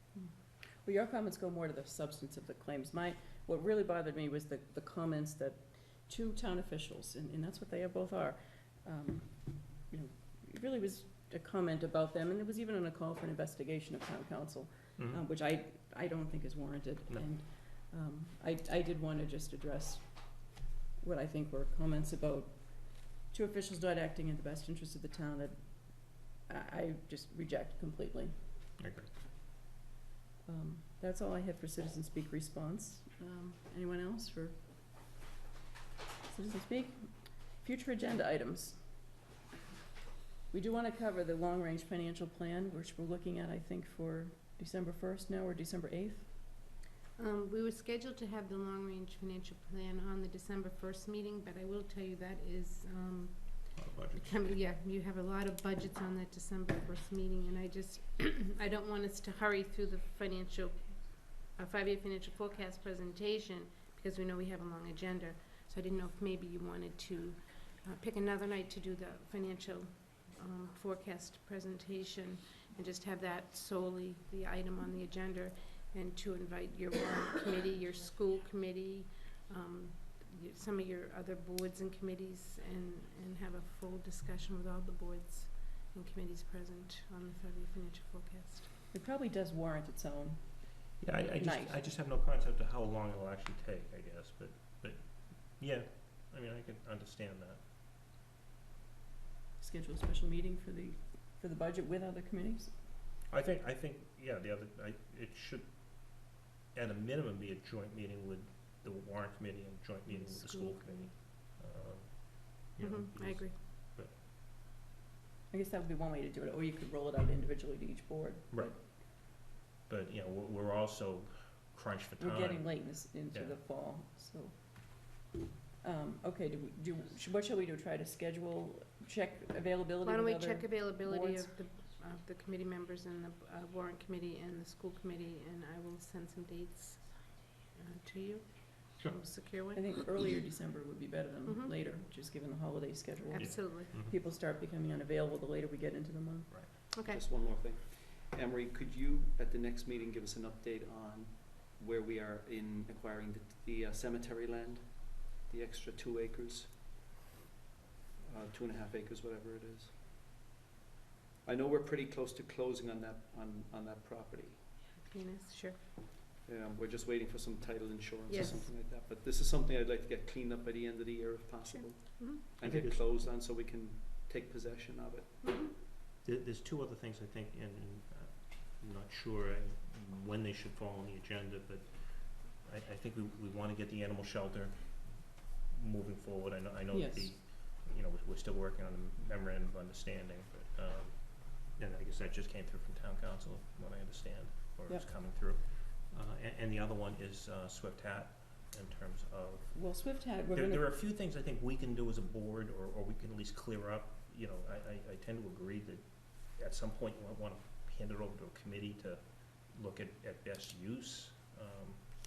Well, your comments go more to the substance of the claims. My, what really bothered me was the, the comments that two town officials, and, and that's what they are- both are, um, you know, it really was a comment about them, and it was even on a call for an investigation of town council, Mhm. um, which I, I don't think is warranted. No. And, um, I, I did wanna just address what I think were comments about two officials not acting in the best interest of the town that I, I just reject completely. I agree. Um, that's all I had for citizen speak response. Um, anyone else for citizen speak? Future agenda items. We do wanna cover the long-range financial plan, which we're looking at, I think, for December first now or December eighth. Um, we were scheduled to have the long-range financial plan on the December first meeting, but I will tell you that is, um, Lot of budgets. becoming, yeah, you have a lot of budgets on that December first meeting, and I just, I don't want us to hurry through the financial, uh, five-year financial forecast presentation, because we know we have a long agenda, so I didn't know if maybe you wanted to, uh, pick another night to do the financial, um, forecast presentation, and just have that solely the item on the agenda, and to invite your warrant committee, your school committee, um, y- some of your other boards and committees and, and have a full discussion with all the boards and committees present on the February financial forecast. It probably does warrant its own. Yeah, I, I just, Nice. I just have no concept of how long it'll actually take, I guess, but, but, yeah, I mean, I can understand that. Schedule a special meeting for the, for the budget with other committees. I think, I think, yeah, the other, I, it should, at a minimum, be a joint meeting with the warrant committee and joint meeting with the school School. committee. Um, you know, hmm I because- agree. I guess that would be one way to do it, or you could roll it out individually to each board. Right. But, you know, we're, we're also crunched for time. We're getting late in this, into Yeah. the fall, so. Um, okay, do, we- do, sh- what shall we do, try to schedule, check availability Why don't with we other- check availability boards? of the, of the committee members and the uh, warrant committee and the school committee, and I will send some dates uh, to you. Sure. We'll Secure I one, think earlier December would be better Mhm. than later, just given the holiday schedule. absolutely. Mhm. People start becoming unavailable the later we get into the month. Okay, Just one more thing. Emery, could you, at the next meeting, give us an update on where we are in acquiring the, the uh, cemetery land? The extra two acres? Uh, two and a half acres, whatever it is. I know we're pretty close to closing on that, on, on that property. Venus, sure. Um, we're just waiting for some title insurance or Yes. something like that, but this is something I'd like to get cleaned up by the end of the year if possible. Mhm. I And think get it's- closed on so we can take possession of it. Mhm. There, there's two other things I think, and and, uh, I'm not sure uh, when they should fall on the agenda, but I, I think we, we wanna get the animal shelter moving forward. I know, I know that the, Yes. you know, we're, we're still working on the memorandum of understanding, but, um, and I guess that just came through from town council, from what I understand, or is coming through. Uh, and, and the other one is, uh, Swift Hat in terms of Well, Swift had, we're there, there gonna, are a few things I think we can do as a board, or, or we can at least clear up, you know, I, I, I tend to agree that at some point you might wanna hand it over to a committee to look at, at best use, um,